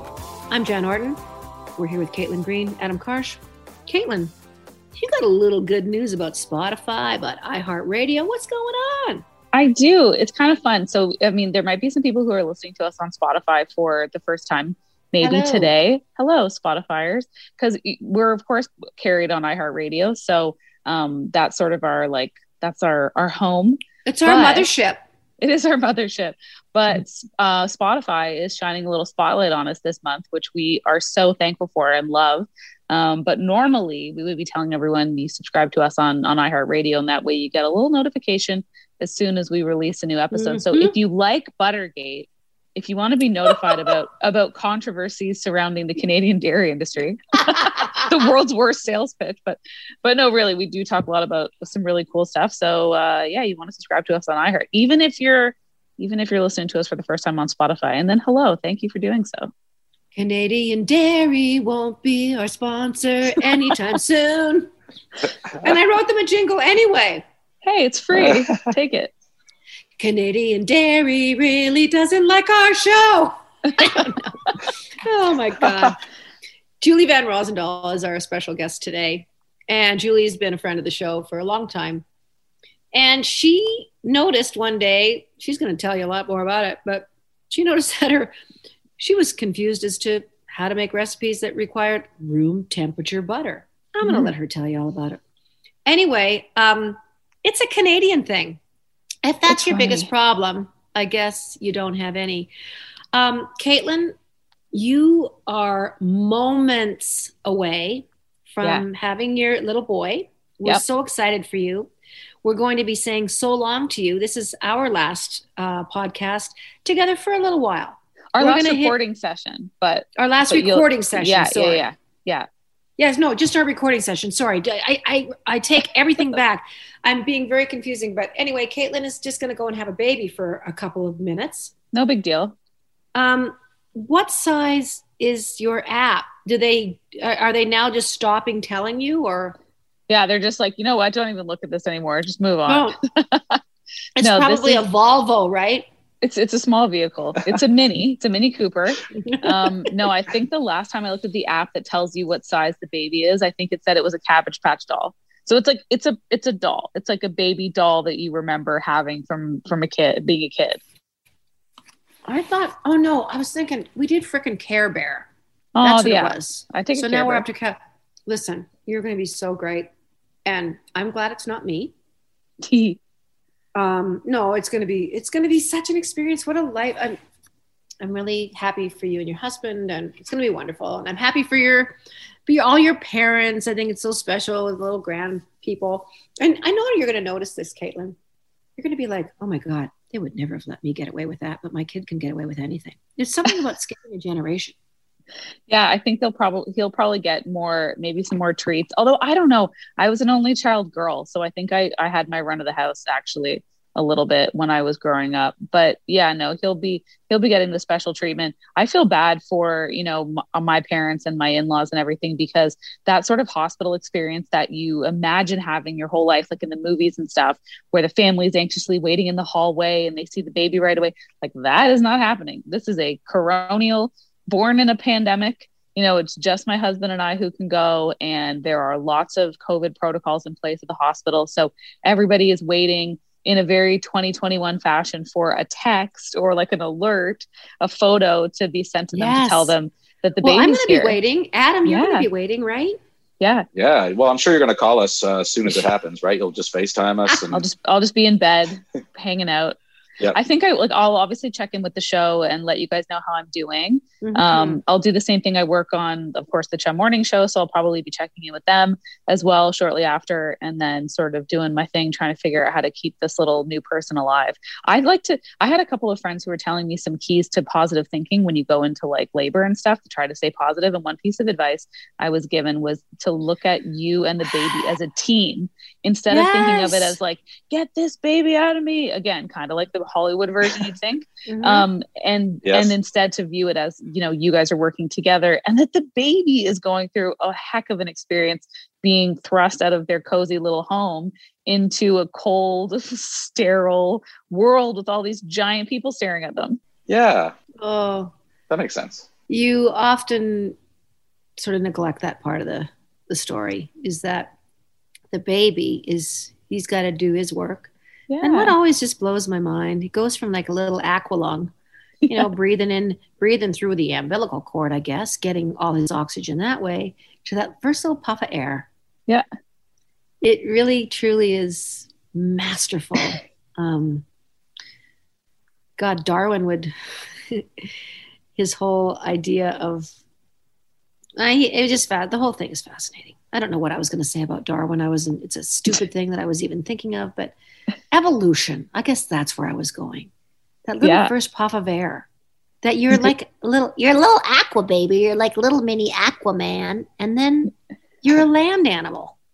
I'm Jann Arden. We're here with Caitlin Green, Adam Karsh. Caitlin, you got a little good news about Spotify, about iHeartRadio. What's going on? I do. It's kind of fun. So, I mean, there might be some people who are listening to us on Spotify for the first time, maybe Hello. today. Hello, Spotifyers, because we're of course carried on iHeartRadio. So um, that's sort of our like that's our our home. It's our But- mothership. It is our mothership, but uh, Spotify is shining a little spotlight on us this month, which we are so thankful for and love. Um, but normally, we would be telling everyone you subscribe to us on on iHeartRadio, and that way you get a little notification as soon as we release a new episode. So Mhm. if you like Buttergate, if you want to be notified about about controversies surrounding the Canadian dairy industry, the world's worst sales pitch, but but no, really, we do talk a lot about some really cool stuff. So uh, yeah, you want to subscribe to us on iHeart, even if you're even if you're listening to us for the first time on Spotify. And then hello, thank you for doing so. Canadian Dairy won't be our sponsor anytime soon. And I wrote them a jingle anyway. Hey, it's free. Take it. Canadian Dairy really doesn't like our show. I don't know. Oh my God. Julie Van Rosendaal is our special guest today. And Julie's been a friend of the show for a long time. And she noticed one day, she's going to tell you a lot more about it, but she noticed that her she was confused as to how to make recipes that required room temperature butter. I'm going to Mm. let her tell you all about it. Anyway, um, it's a Canadian thing. If that's That's your biggest problem, I guess you don't have any. Um, Caitlin, you are moments away from having your little boy. We're Yep. so excited for you. We're going to be saying so long to you. This is our last uh, podcast together for a little while. Our We're last gonna hit- recording session, but Our last But recording session. yeah, sorry. yeah, yeah, yeah. Yes, no, just our recording session. Sorry, I, I, I take everything back. I'm being very confusing, but anyway, Caitlin is just going to go and have a baby for a couple of minutes. No big deal. Um, what size is your app? Do they are they now just stopping telling you, or Yeah, they're just like, you know what? Don't even look at this anymore. Just move on. no? It's No, probably a Volvo, right? It's it's a small vehicle. It's a mini. It's a mini Cooper. Um, no, I think the last time I looked at the app that tells you what size the baby is, I think it said it was a Cabbage Patch doll. So it's like it's a it's a doll. It's like a baby doll that you remember having from from a kid, being a kid. I thought, oh no, I was thinking we did frickin' Care Bear. Oh That's what yeah, it was. I think so now we're up to Care. Listen, you're going to be so great, and I'm glad it's not me. um no it's going to be it's going to be such an experience. What a life i'm i'm really happy for you and your husband and it's going to be wonderful. And i'm happy for your for your, all your parents. I think it's so special with little grand people. And i know you're going to notice this caitlin. You're going to be like oh my god they would never have let me get away with that but my kid can get away with anything. There's something about skipping a generation Yeah, I think they'll probably he'll probably get more maybe some more treats. Although I don't know. I was an only child girl, so I think I I had my run of the house actually a little bit when I was growing up. But yeah, no, he'll be he'll be getting the special treatment. I feel bad for, you know, m- uh, my parents and my in-laws and everything because that sort of hospital experience that you imagine having your whole life like in the movies and stuff where the family's anxiously waiting in the hallway and they see the baby right away, like that is not happening. This is a coronial born in a pandemic you know it's just my husband and i who can go and there are lots of covid protocols in place at the hospital. So everybody is waiting in a very 2021 fashion for a text or like an alert a photo to be sent to them Yes. to tell them that the well i'm going to here. be waiting. Adam you're gonna be waiting right? Yeah. Yeah, well, I'm sure you're going to call us uh, as soon as it happens, right? You'll just FaceTime us. And i'll just i'll just be in bed hanging out Yep. i think i like i'll obviously check in with the show and let you guys know how i'm doing Mhm. Um, I'll do the same thing. I work on, of course, the Chum Morning Show, so I'll probably be checking in with them as well shortly after, and then sort of doing my thing, trying to figure out how to keep this little new person alive. I'd like to. I had a couple of friends who were telling me some keys to positive thinking when you go into like labor and stuff to try to stay positive. And one piece of advice I was given was to look at you and the baby as a team instead of thinking of it as like, get this baby out of me. Again, kind of like the Hollywood version, you'd think. Mhm. Um, and Yes. and instead to view it as you know you guys are working together, and that the baby is going through a heck of an experience being thrust out of their cozy little home into a cold, sterile world with all these giant people staring at them. Yeah, oh, that makes sense. you often sort of neglect that part of the the story is that the baby is he's got to do his work Yeah. and what always just blows my mind he goes from like a little aqualung you know breathing in breathing through the umbilical cord i guess getting all his oxygen that way to that first little puff of air Yeah. it really truly is masterful um god darwin would his whole idea of I, it just the whole thing is fascinating. I don't know what I was going to say about Darwin. I was in, it's a stupid thing that I was even thinking of, but evolution. I guess that's where I was going. That little Yeah. first puff of air. That you're like little, you're a little aqua baby. You're like little mini Aquaman, and then you're a land animal.